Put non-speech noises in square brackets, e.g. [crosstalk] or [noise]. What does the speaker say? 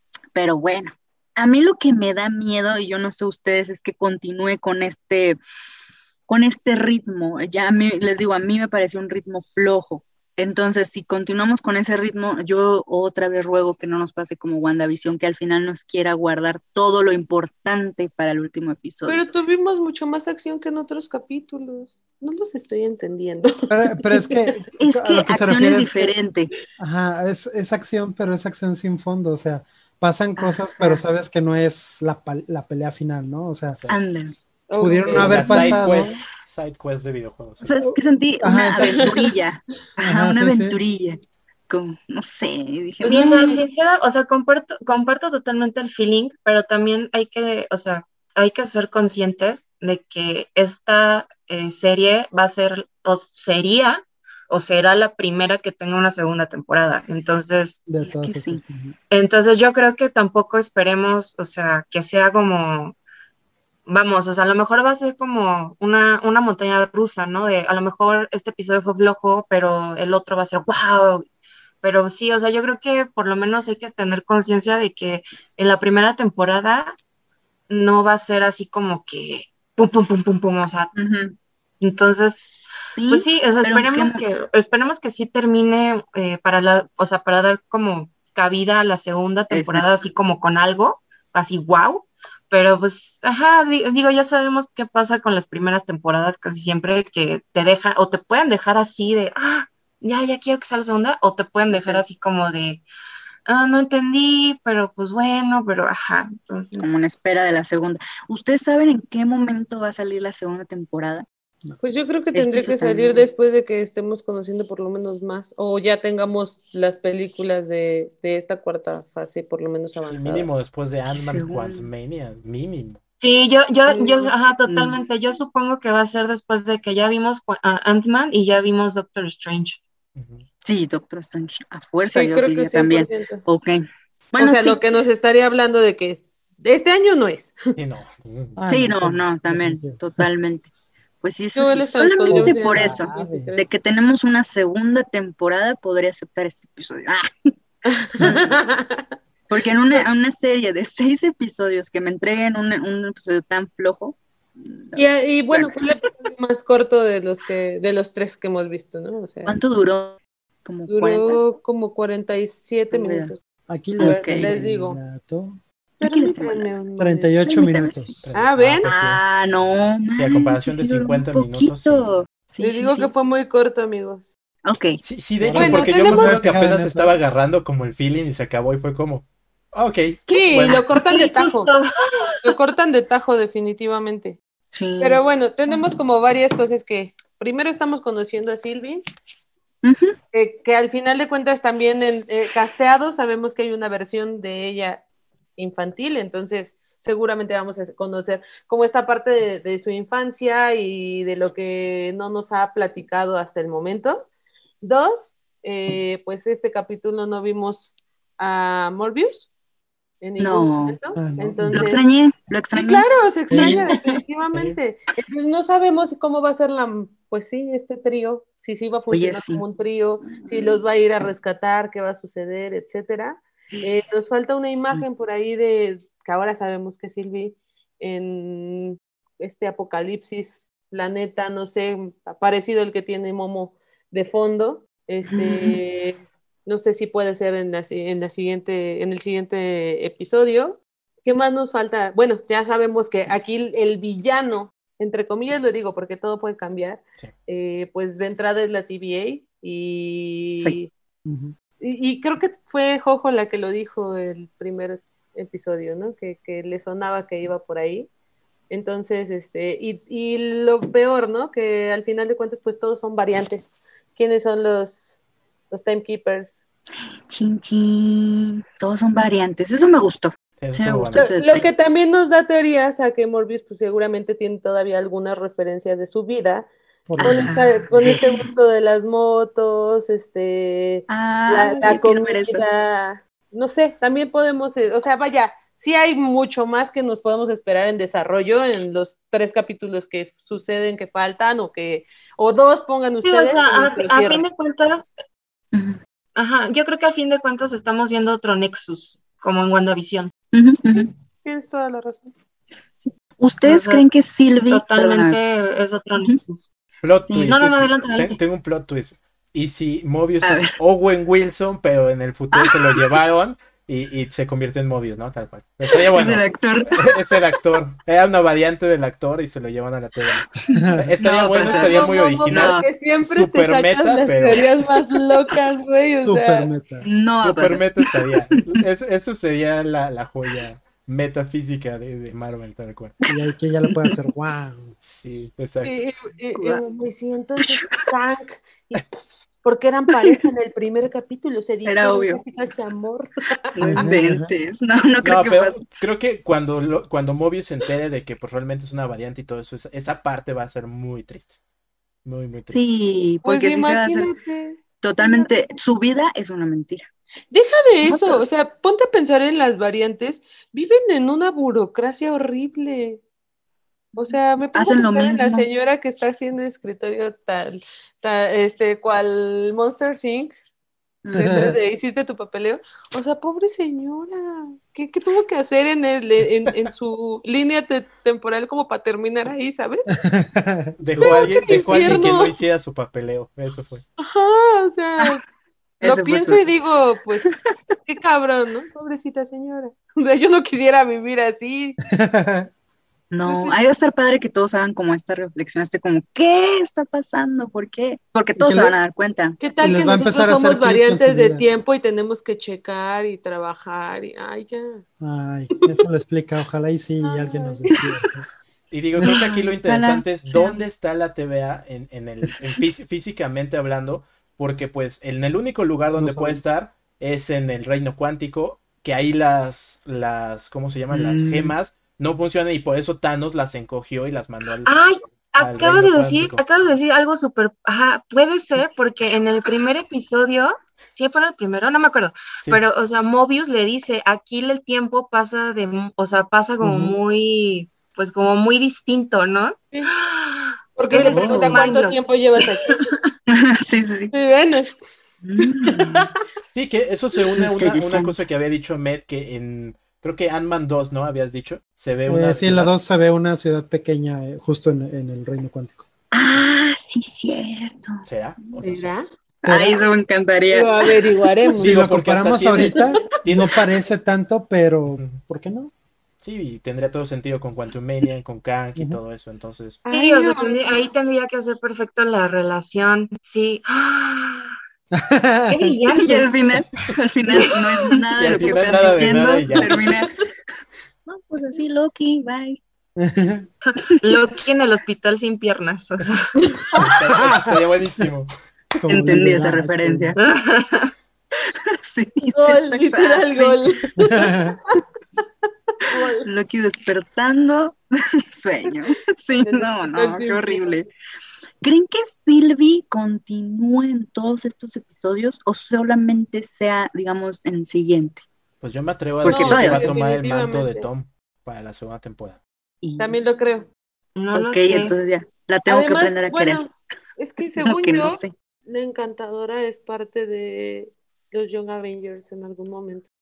pero bueno, a mí lo que me da miedo, y yo no sé ustedes, es que continúe con este, con este ritmo. Ya a mí, les digo, a mí me pareció un ritmo flojo. Entonces, si continuamos con ese ritmo, yo otra vez ruego que no nos pase como WandaVision, que al final nos quiera guardar todo lo importante para el último episodio. Pero tuvimos mucho más acción que en otros capítulos. no los estoy entendiendo. Pero, pero es que. [laughs] Es que acción es es que- diferente. Ajá, es, es acción, pero es acción sin fondo. O sea, pasan cosas, Ajá. pero sabes que no es la, la pelea final, ¿no? O sea, Pudieron Ok. haber La side pasado. quest, side quest de videojuegos. O sea, es que sentí Ajá, una exacto. aventurilla. Ajá, Ajá, una sí, sí. aventurilla. Como, no sé, dije. Oye, o sea, "Mm". sincera, o sea, comparto, comparto totalmente el feeling, pero también hay que, o sea, hay que ser conscientes de que esta eh, serie va a ser, o sería, o será la primera que tenga una segunda temporada. Entonces, de Es todas que esas. sí. Ujú. entonces yo creo que tampoco esperemos, o sea, que sea como, vamos, o sea, a lo mejor va a ser como una, una montaña rusa, ¿no? De a lo mejor este episodio fue flojo, pero el otro va a ser wow. Pero sí, o sea, yo creo que por lo menos hay que tener conciencia de que en la primera temporada no va a ser así como que pum, pum, pum, pum, pum, o sea, entonces Sí, pues sí, o sea, esperemos que que, esperemos que sí termine eh, para la, o sea, para dar como cabida a la segunda temporada, así como con algo, así wow. Pero pues, ajá, di- digo, ya sabemos qué pasa con las primeras temporadas casi siempre, que te dejan, o te pueden dejar así de, ah, ya, ya quiero que salga la segunda, o te pueden dejar así como de, ah, no entendí, pero pues bueno, pero ajá, entonces. como una espera de la segunda. ¿Ustedes saben en qué momento va a salir la segunda temporada? Pues yo creo que Este tendría que salir también. después de que estemos conociendo por lo menos más, o ya tengamos las películas de, de esta cuarta fase por lo menos avanzada. mínimo después de Ant-Man Según- Quantumania, mínimo. Sí, yo, yo, yo, Mm. ajá, totalmente. Yo supongo que va a ser después de que ya vimos Ant-Man y ya vimos Doctor Strange. Sí, Doctor Strange, a fuerza Sí, yo creo diría que también. 100%. Ok. Bueno, o sea, sí, lo que nos estaría hablando de que este año no es. Sí, no. Ah, sí, no, no, también, totalmente. Pues sí, eso sí, solamente por eso, a 23. de que tenemos una segunda temporada, podría aceptar este episodio. Ah, [laughs] porque en una, una serie de seis episodios que me entreguen un, un episodio tan flojo, Y, y bueno, fue el episodio más corto de los que de los tres que hemos visto, ¿no? O sea, ¿cuánto duró? Como 40. duró como 47 Mira. minutos. Aquí les, digo. Aquí les Permítanme tengo un 38 Permítame. minutos. Ah, ¿ven? sí. Ah, no. Sí, a comparación de sí duró un 50 minutos. Sí, Les sí, digo sí. que fue muy corto, amigos. Ok. Sí, sí, de hecho, Bueno, porque yo me acuerdo que apenas estaba agarrando como el feeling y se acabó y fue como, ok. Sí, Bueno. lo cortan de [laughs] tajo. Lo cortan de tajo definitivamente. Sí. Pero bueno, tenemos como varias cosas que primero estamos conociendo a Ujú. eh, que al final de cuentas también en eh, casteado sabemos que hay una versión de ella infantil, entonces seguramente vamos a conocer como esta parte de, de su infancia y de lo que no nos ha platicado hasta el momento. Dos, eh, pues este capítulo no vimos a Morbius en ningún No. momento. Ah, no. Entonces, Lo extrañé, lo Sí, extrañé. claro, se extraña definitivamente. Entonces no sabemos cómo va a ser la, pues sí, este trío, si sí va a Oye, funcionar sí. como un trío, si los va a ir a rescatar, qué va a suceder, etcétera. Eh, nos falta una imagen por ahí de que ahora sabemos que Silvi en este apocalipsis planeta, no sé, parecido el que tiene Momo de fondo. Este, [laughs] no sé si puede ser en la, en la siguiente, en el siguiente episodio. ¿Qué más nos falta? Bueno, ya sabemos que aquí el, villano, entre comillas lo digo porque todo puede cambiar, Sí. eh, pues de entrada es la TVA y, Sí. Y, y creo que fue Jojo la que lo dijo el primer episodio, ¿no? Que, que le sonaba que iba por ahí. Entonces, este, y, y lo peor, ¿no? Que al final de cuentas, pues todos son variantes. ¿Quiénes son los, los timekeepers? Chin, chin. Todos son variantes. Eso me gustó. Eso me gustó Lo, lo que también nos da teorías a que Morbius pues seguramente tiene todavía algunas referencias de su vida, Por con, esta- este gusto de las motos, este, Ah, la, comida, no sé, también podemos, eh, o sea, vaya, sí hay mucho más que nos podemos esperar en desarrollo en los tres capítulos que suceden, que faltan, o que, o dos pongan Sí, o ustedes. sea, a, fin de cuentas, ajá, yo creo que a fin de cuentas estamos viendo otro Nexus, como en WandaVision. Tienes toda la razón. ¿Ustedes O sea, creen que Sylvie, Totalmente es otro. Nexus. Plot Sí. twist. No, no, no, adelante, adelante. Tengo un plot twist. Y si Mobius A es ver. Owen Wilson, pero en el futuro se lo [laughs] llevaron, y, y se convierte en Mobius, ¿no? Tal cual. Estaría bueno. Es el actor. [laughs] es el actor. Era una variante del actor y se lo llevan a la tele. [laughs] Estaría No, bueno, pues, estaría No, muy no, original. siempre Super te meta, las pero- teorías más locas, güey. O Super sea, meta. No a Super meta estaría. Es- eso sería la, la joya metafísica de, de Marvel, tal cual. Y ahí que ya lo puede hacer. ¡Wow! Sí, exacto. y, y- y- Guau. y sí, entonces Hank, y- porque eran pareja en el primer capítulo, se Era obvio. casi amor. No inventes. No, no creo No, que pero pase. creo que cuando, lo- cuando Mobius se entere de que pues, realmente es una variante y todo eso, esa, esa parte va a ser muy triste. Muy, muy triste. Sí, Pues porque sí se va a hacer imagínate. totalmente. Su vida es una mentira. Deja de eso, Notas. o sea, ponte a pensar en las variantes, viven en una burocracia horrible. O sea, me pongo Hacen a lo en la mismo. señora que está haciendo escritorio tal, tal, este, cual Monster Inc. de- de- [laughs] hiciste tu papeleo. O sea, pobre señora, ¿qué, qué tuvo que hacer en, el, en, en su línea te- temporal como para terminar ahí, ¿sabes? [laughs] Dejó a alguien, dejó a alguien que no hiciera su papeleo. Eso fue. Ajá, o sea, lo pienso y digo, pues, [laughs] qué cabrón, ¿no? Pobrecita señora. [laughs] O sea, yo no quisiera vivir así. [laughs] No, Ujú. ahí va a estar padre que todos hagan como esta reflexión, este como, ¿qué está pasando? ¿Por qué? Porque todos que se van a dar cuenta. ¿Qué tal que va a nosotros empezar a hacer somos variantes de tiempo y tenemos que checar y trabajar y, ay, ya. Ay, eso lo explica. Ojalá y sí alguien nos despierte. Y digo, creo que aquí lo interesante es dónde está la TVA en, en el, en fí- físicamente hablando, porque pues en el único lugar donde No puede estar es en el reino cuántico, que ahí las, las, ¿cómo se llaman? Las Mm. gemas no funcionan y por eso Thanos las encogió y las mandó al... Ay, Al acabas de decir, cuántico. acabas de decir algo súper, ajá, puede ser porque en el primer [laughs] episodio, si fue en el primero, no me acuerdo, Sí. pero, o sea, Mobius le dice, aquí el tiempo pasa de, o sea, pasa como muy, pues como muy distinto, ¿no? Sí. [gasps] Porque se es pregunta un cuánto tiempo llevas [laughs] aquí. [laughs] sí, sí, sí. Bueno, Mm. Sí, que eso se une a una, cosa que había dicho Matt, que en, creo que Ant-Man 2, ¿no? Habías dicho, se ve Eh, una... sí, en la ciudad- 2 se ve una ciudad pequeña eh, justo en, en el reino cuántico. Ah, sí, cierto. ¿Será? ¿O no? ¿verdad? Ay, eso me encantaría. Lo averiguaremos. Si lo comparamos tiene- ahorita, [laughs] tiene- no parece tanto, pero. ¿por qué no? Sí, y tendría todo sentido con Quantum Mania, con Kang y todo eso, entonces... Sí, Ay, o sea, no. tendría- ahí tendría que hacer perfecto la relación, sí. ¡Ah! [laughs] ¡Qué Y al final, al final no es [laughs] nada de lo que están nada de diciendo. Termina. No, pues así, Loki, bye. [laughs] Loki en el hospital sin piernas. o sea. Está- Estaría buenísimo. Como Entendí esa referencia. Sí, Gol, literal, gol. Loki despertando del [laughs] sueño. Sí, no, no, qué horrible. ¿Creen que Sylvie continúe en todos estos episodios o solamente sea, digamos, en el siguiente? Pues yo me atrevo a Porque decir que va a tomar el manto de. Tom para la segunda temporada. Y- También lo creo. No ok, entonces ya, la tengo que aprender a querer. bueno, es que [laughs] según que yo, no sé. la encantadora es parte de los Young Avengers en algún momento.